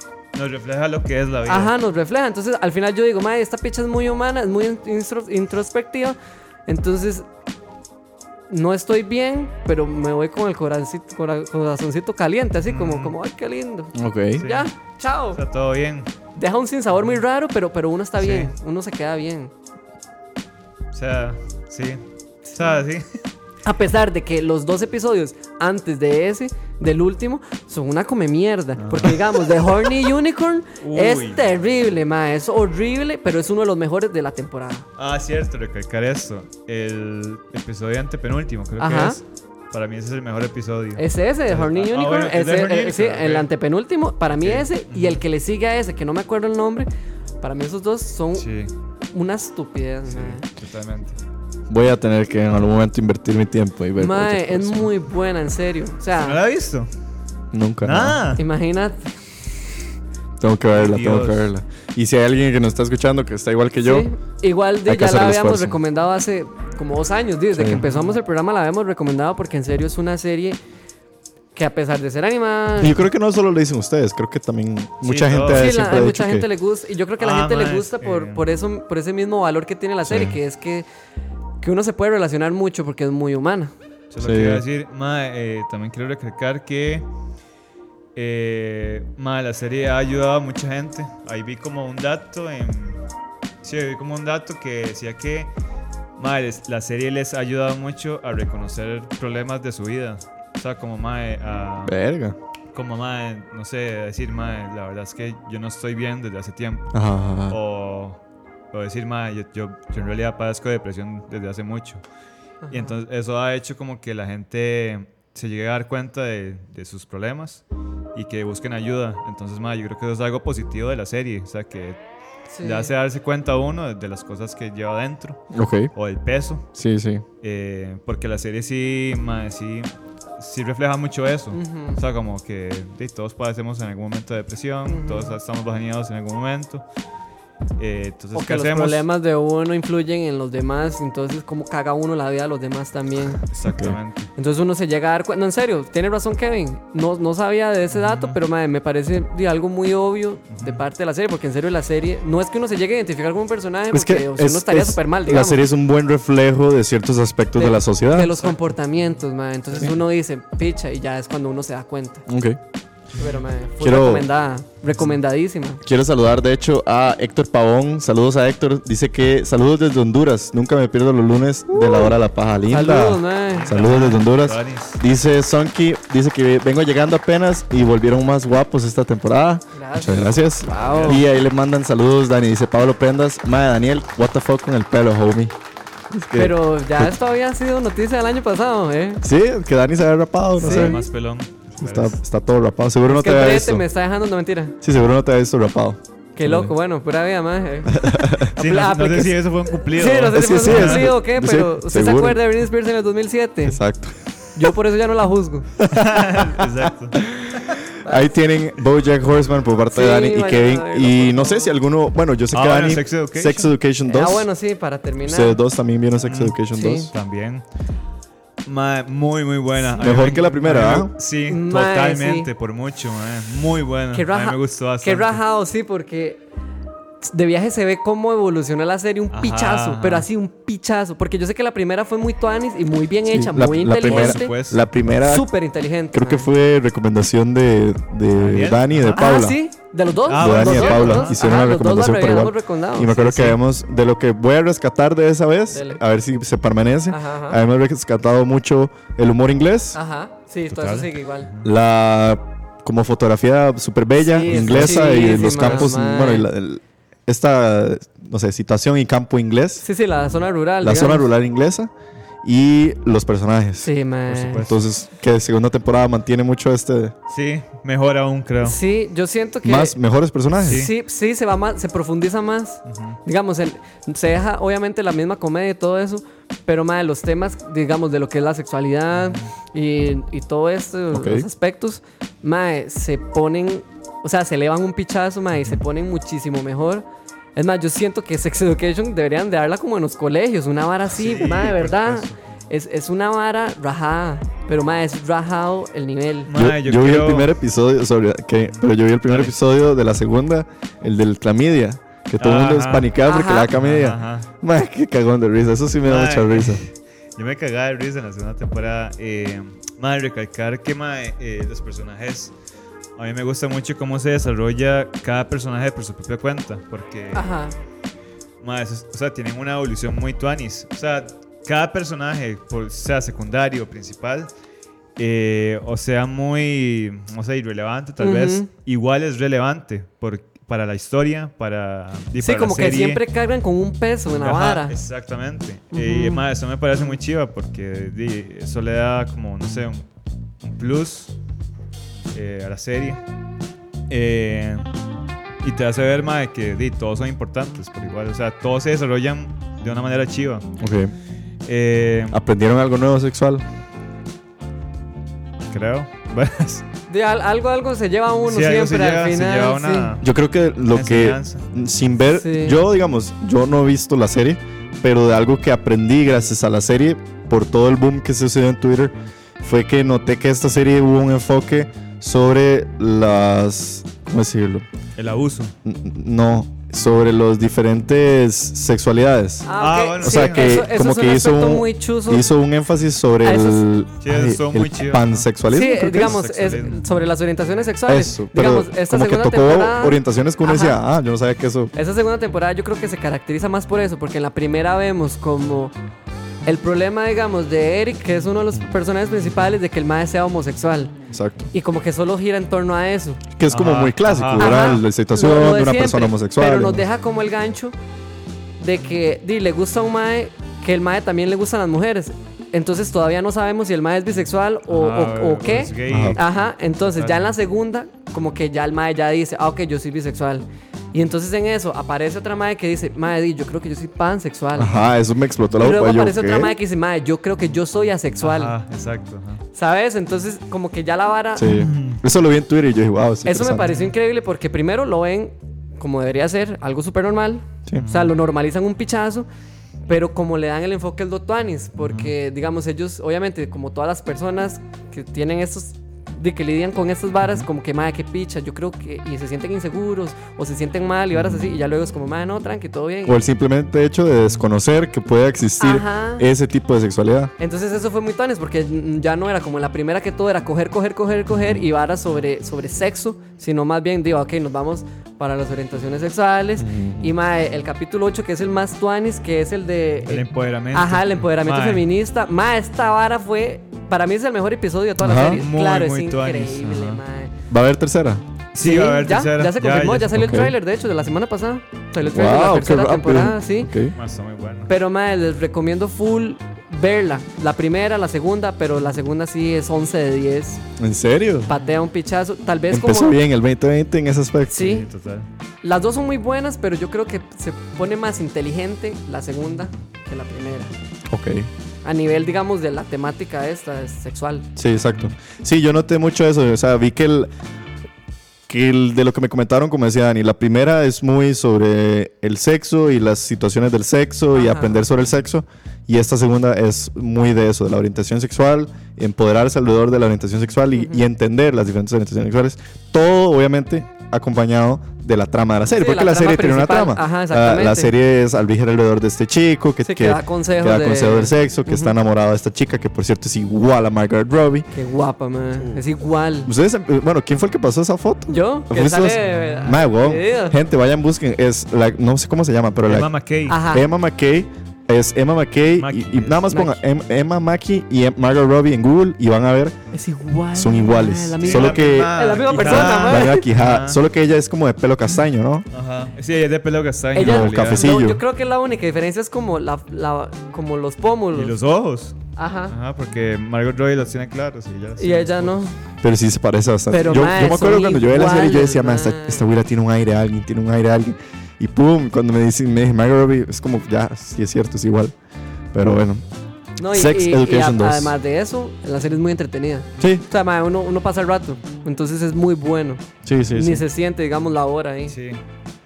Nos refleja lo que es la vida. Ajá, nos refleja. Entonces, al final yo digo, madre, esta picha es muy humana, es muy instro- introspectiva. Entonces, no estoy bien, pero me voy con el corazoncito, cora- corazoncito caliente, así Mm. como, como, ay, qué lindo. Ok. Ya, chao. Está todo bien. Deja un sinsabor muy raro, pero, pero uno está Sí. bien, uno se queda bien. O sea, sí. O sea, sí. A pesar de que los dos episodios antes de ese, del último, son una come mierda. Porque digamos, The Horny Unicorn es Ah. Uy. terrible, ma. Es horrible, pero es uno de los mejores de la temporada. Ah, cierto, recalcar esto. El episodio antepenúltimo, creo Ajá. que es. Para mí ese es el mejor episodio. Es ese, de Ah, Horny ah, Unicorn. bueno, es de ese, Horny eh, sí, Unicorn, el ok. antepenúltimo, para mí Ok, ese. Y el que le sigue a ese, que no me acuerdo el nombre. Para mí esos dos son Sí, una estupidez, sí, mae. totalmente. Voy a tener que en algún momento invertir mi tiempo y ver. Mae, Bojack es Horseman. muy buena, en serio. O sea, ¿No la ha visto? Nunca. Nada. imagínate. no. Tengo que verla, tengo que Dios. verla. Y si hay alguien que nos está escuchando que está igual que yo, sí. Igual de- Hay que ya hacer la el habíamos esfuerzo. recomendado hace como dos años, di, desde Sí. que empezamos el programa la habíamos recomendado porque en serio es una serie que a pesar de ser animada, y yo creo que no solo lo dicen ustedes, creo que también mucha todos. gente Sí, siempre la- a ha mucha dicho gente que le gusta. Y yo creo que a la Ah, gente le mae, gusta por, sí. por, eso, por ese mismo valor que tiene la serie, que es que, que uno se puede relacionar mucho porque es muy humana. Solo Sí. quiero decir, ma, eh, también quiero recalcar que eh, ma, la serie ha ayudado a mucha gente. Ahí vi como un dato en... Sí, vi como un dato que decía que ma, les- la serie les ha ayudado mucho a reconocer problemas de su vida. O sea, como ma, eh, a, verga. como ma, eh, no sé, a decir ma, la verdad es que yo no estoy bien desde hace tiempo. Ajá, ajá, ajá. O, o decir ma, yo, yo, yo en realidad padezco de depresión desde hace mucho. Y entonces eso ha hecho como que la gente se llegue a dar cuenta de, de sus problemas y que busquen ayuda. Entonces, ma, yo creo que eso es algo positivo de la serie. O sea, que Sí. le hace darse cuenta uno de, de las cosas que lleva adentro Ok. o del peso. Sí, sí. eh, porque la serie sí, ma, sí, sí refleja mucho eso. Ujú. O sea, como que de, todos padecemos en algún momento de depresión, todos estamos bajoneados en algún momento. Eh, entonces, Porque ¿qué los hacemos? problemas de uno influyen en los demás, entonces como caga uno la vida de los demás también. Exactamente. Entonces uno se llega a dar cuenta, no en serio, tiene razón Kevin, no, no sabía de ese dato, pero madre, me parece di, algo muy obvio de parte de la serie, porque en serio la serie, no es que uno se llegue a identificar con un personaje, Es porque que o sea, es- uno estaría es- súper mal, la digamos. serie es un buen reflejo de ciertos aspectos de, la sociedad. De los comportamientos, madre. entonces uno dice, picha, y ya es cuando uno se da cuenta. Ok. Pero madre, fue Quiero- recomendada, recomendadísima. Quiero saludar, de hecho, a Héctor Pavón. Saludos a Héctor. Dice que saludos desde Honduras. Nunca me pierdo los lunes de la hora de la paja linda. Saludos, madre. Saludos desde Honduras. Tuanis. Dice Sonky, dice que vengo llegando apenas y volvieron más guapos esta temporada. Gracias. Muchas gracias. Wow. Y ahí le mandan saludos, Dani. Dice Pablo Prendas, Mae Daniel, what the fuck con el pelo, homie. Es que- Pero ya esto había sido noticia del año pasado, ¿eh? Sí, que Dani se había rapado, no Sí. sé. Más pelón. Está, está todo rapado. Seguro no es que te el había brete visto. me está dejando, no mentira. Sí, seguro no te había visto rapado. Qué loco, bueno, pura vida, madre. Sí, no, no Apla- sé apliques- si eso fue un cumplido. ah, Sí, no sé Es si que fue sí, un es- cumplido o qué, sí, pero usted se seguro. acuerda de Britney Spears en el 2007. Exacto. Yo por eso ya no la juzgo. Exacto. Ahí tienen Bojack Horseman por parte de Sí, Dani y vayan a Kevin. verlo, Y por no favor. sé si alguno. Bueno, yo sé Ah, que bueno, Dani. Sex Education. Sex Education 2. Ah, bueno, sí, para terminar. Ustedes dos también vieron Sex Ah, Education Sí. 2. También. Ma, muy, muy buena. A mí Mejor me- que la primera, a mí ¿ah? me- Sí, Ma, totalmente, sí. por mucho, ma. Muy buena. Qué, raja- a mí me gustó bastante. qué rajado, sí, porque de viaje se ve cómo evolucionó la serie un Ajá, pichazo, ajá. pero así un pichazo. Porque yo sé que la primera fue muy tuanis y muy bien hecha, La, muy la primera, inteligente. Por la primera Súper inteligente. creo que madre. fue recomendación de, de Daniel. Dani y de Ah, Paula. Ah, sí, de los dos. Ah, de bueno, los Dani y de dos, sí, los Paula dos. hicieron Ajá, una los dos la recomendación por igual. habíamos recomendado. Y me acuerdo Sí, que sí. habíamos, de lo que voy a rescatar de esa vez, Dele. a ver si se permanece, Ajá, ajá. habíamos rescatado mucho el humor inglés, Ajá, sí, todo Total. eso sigue igual. la como fotografía súper bella, Sí, inglesa, y los bellísima, campos, mae. bueno, y la- el- esta, no sé, situación y campo inglés, Sí, sí, la zona rural. la digamos. zona rural inglesa y los personajes. Sí, man. supuesto. Entonces, que segunda temporada mantiene mucho este... Sí, mejor aún, creo. Sí, yo siento que. Más, mejores personajes. Sí, sí, se va más, se profundiza más. Digamos, el- se deja obviamente la misma comedia y todo eso, pero más de los temas, digamos, de lo que es la sexualidad y, y todo esto, Ok. los aspectos, mae, se ponen, o sea, se elevan un pichazo, mae, y se ponen muchísimo mejor. Es más, yo siento que Sex Education deberían de darla como en los colegios, una vara así, Sí, mae, por ¿verdad? supuesto. Es, es una vara rajada, pero mae, es rajado el nivel. Yo, Ma, yo yo vi el creo- primer episodio, sorry, que- pero yo vi el primer episodio de la segunda, el del clamidia, que todo el mundo es Ajá. paniqueado porque Ajá. le da clamidia. Ajá. Ma, qué cagón de risa, eso sí me da Ay, mucha risa. Yo me cagaba de risa en la segunda temporada. Eh, madre, recalcar que mae, eh, los personajes. A mí me gusta mucho cómo se desarrolla cada personaje por su propia cuenta. Porque, Ajá. mae, eso es- o sea, tienen una evolución muy tuanis. O sea, cada personaje, por, sea secundario o principal, eh, o sea, muy, no sé, irrelevante tal Ujú. vez, igual es relevante por- para la historia, para. y Sí, para la como que serie. siempre cargan con un peso en la Ajá, vara. Exactamente. Ujú. Y más, eso me parece muy chiva porque di, eso le da como, no sé, un, un plus eh, a la serie. Eh, y te hace ver, más que di, todos son importantes por igual. O sea, todos se desarrollan de una manera chiva. Ok. Eh, ¿Aprendieron algo nuevo sexual? creo. Bueno, De al- algo, algo se lleva uno sí, siempre algo se lleva- al se final. lleva una- Yo creo que lo que, Enseñanza. sin ver, Sí. yo digamos, yo no he visto la serie, pero de algo que aprendí gracias a la serie, por todo el boom que se sucedió en Twitter, fue que noté que esta serie hubo un enfoque sobre las, ¿cómo decirlo? el abuso. N- No, sobre los diferentes sexualidades. Ah, Ah, ok, bueno, o sí, sea que eso- eso como es que un hizo aspecto un, muy chuzo. hizo un énfasis sobre Ah, eso es- el, Sí, eso estuvo muy chido, ajá. pansexualismo. Sí, creo que es. digamos, es sexualismo. sobre las orientaciones sexuales. Eso, pero digamos, esta como que segunda tocó temporada. orientaciones que uno Ajá. decía, ah, yo no sabía que eso... Esa segunda temporada yo creo que se caracteriza más por eso, porque en la primera vemos como el problema, digamos, de Eric, que es uno de los personajes principales, de que el mae sea homosexual. Exacto. Y como que solo gira en torno a eso. Que es como Ajá, muy clásico, ajá. ¿verdad? Ajá, La situación lo- lo de una siempre, persona homosexual. Pero nos digamos. deja como el gancho de que di, le gusta a un mae, que el mae también le gustan las mujeres. Entonces todavía no sabemos si el mae es bisexual o, Ah, o- o es qué. gay. Ajá. Ajá, entonces Total. ya en la segunda, como que ya el mae ya dice, ah, ok, yo soy bisexual. Y entonces en eso aparece otra mae que dice, mae, di, yo creo que yo soy pansexual. Ajá, eso me explotó Y la luego boca. yo, aparece otra ¿qué? mae que dice, mae, yo creo que yo soy asexual. Ajá, exacto. ajá. ¿Sabes? Entonces como que ya la vara Sí. Eso lo vi en Twitter y yo dije, wow, eso me pareció increíble porque primero lo ven como debería ser, algo súper normal. O sea, lo normalizan un pichazo, pero como le dan el enfoque al Dotuanis, porque, digamos, ellos, obviamente, como todas las personas que tienen estos de que lidian con estas varas, como que, madre, qué picha, yo creo que, y se sienten inseguros, o se sienten mal, y varas así, y ya luego es como, madre, no, tranqui, todo bien. O el simplemente hecho de desconocer que pueda existir Ajá. ese tipo de sexualidad. Entonces eso fue muy tones porque mm, ya no era como la primera que todo era coger, coger, coger, coger y varas sobre, sobre sexo, sino más bien digo, ok, nos vamos para las orientaciones sexuales y mae, el capítulo 8 que es el más tuanis, que es el de... eh, El empoderamiento. Ajá, el empoderamiento Mae, feminista. Mae, esta vara fue, para mí es el mejor episodio de toda la Ajá. serie. Muy, claro, muy es tuanis, increíble, ajá. mae. ¿Va a haber tercera? Sí, va a haber ya, tercera. ya se confirmó, ya, salió ok. el tráiler, de hecho, de la semana pasada. Salió el tráiler de la Wow, qué tercera rápido. temporada, sí. Ok. Ah, Está muy bueno. Pero madre, les recomiendo full verla. La primera, la segunda, pero la segunda sí es 11 de 10. ¿En serio? Patea un pichazo. Tal vez Empezó como... bien el 2020 en ese aspecto. Sí, total. las dos son muy buenas, pero yo creo que se pone más inteligente la segunda que la primera. Ok. A nivel, digamos, de la temática esta, es sexual. Sí, exacto. Sí, yo noté mucho eso. O sea, vi que el. Que el, de lo que me comentaron, como decía Dani, la primera es muy sobre el sexo y las situaciones del sexo y Ajá. aprender sobre el sexo. Y esta segunda es muy de eso, de la orientación sexual, empoderarse alrededor de la orientación sexual y, y entender las diferentes orientaciones sexuales. Todo, obviamente, acompañado de la trama de la serie, Sí, porque la la, trama serie tiene una principal. trama. Ah, Ajá, La- La, exactamente. serie es al viajar alrededor de este chico que, Sí, que que- da consejos que da de- consejos del sexo, que está Ujú. enamorado de esta chica, que por cierto es igual a Margaret Robbie. Qué guapa, madre. Es igual. Ustedes, eh, bueno, ¿quién fue el que pasó esa foto? ¿Yo? Que ¿Fuiste sale... vos? eh, Mae, wow. video. Gente, vayan, busquen. Es la, no sé cómo se llama, pero Emma la, McKay. Ajá. Emma McKay. Es Emma McKay. Mackey, y, y nada más Mackey. pongan Em- Emma McKay y Em- Margot Robbie en Google y van a ver. Es igual. Son iguales. mae, la Sí, misma- Solo la que- misma- Es la misma y- persona, Ah, mae. Van a quijar. Ajá. Solo que ella es como de pelo castaño, ¿no? Ajá. Sí, ella es de pelo castaño. Ella- en Como realidad. cafecito. No, Sillo. yo creo que la única diferencia es como, la, la- como los Ah, pómulos. Y los ojos. Ajá. Ajá, porque Margot Robbie los tiene claros. Y ella, los Y tiene ella oscuros. no. Pero sí se parece bastante. Pero, yo, mae, yo me acuerdo son cuando yo veía la serie, yo decía, iguales, "Mae, mae". esta, esta güira tiene un aire a alguien, tiene un aire a alguien. Y pum, cuando me dicen, me dije, Margot Robbie, es como, ya, sí es cierto, es igual. Pero bueno. No, y, Sex y- y Education a- 2. además de eso, la serie es muy entretenida. Sí, O sea, mae, uno, uno pasa el rato. Entonces es muy bueno. sí, sí. Ni sí. se siente, digamos, la hora ahí. Sí.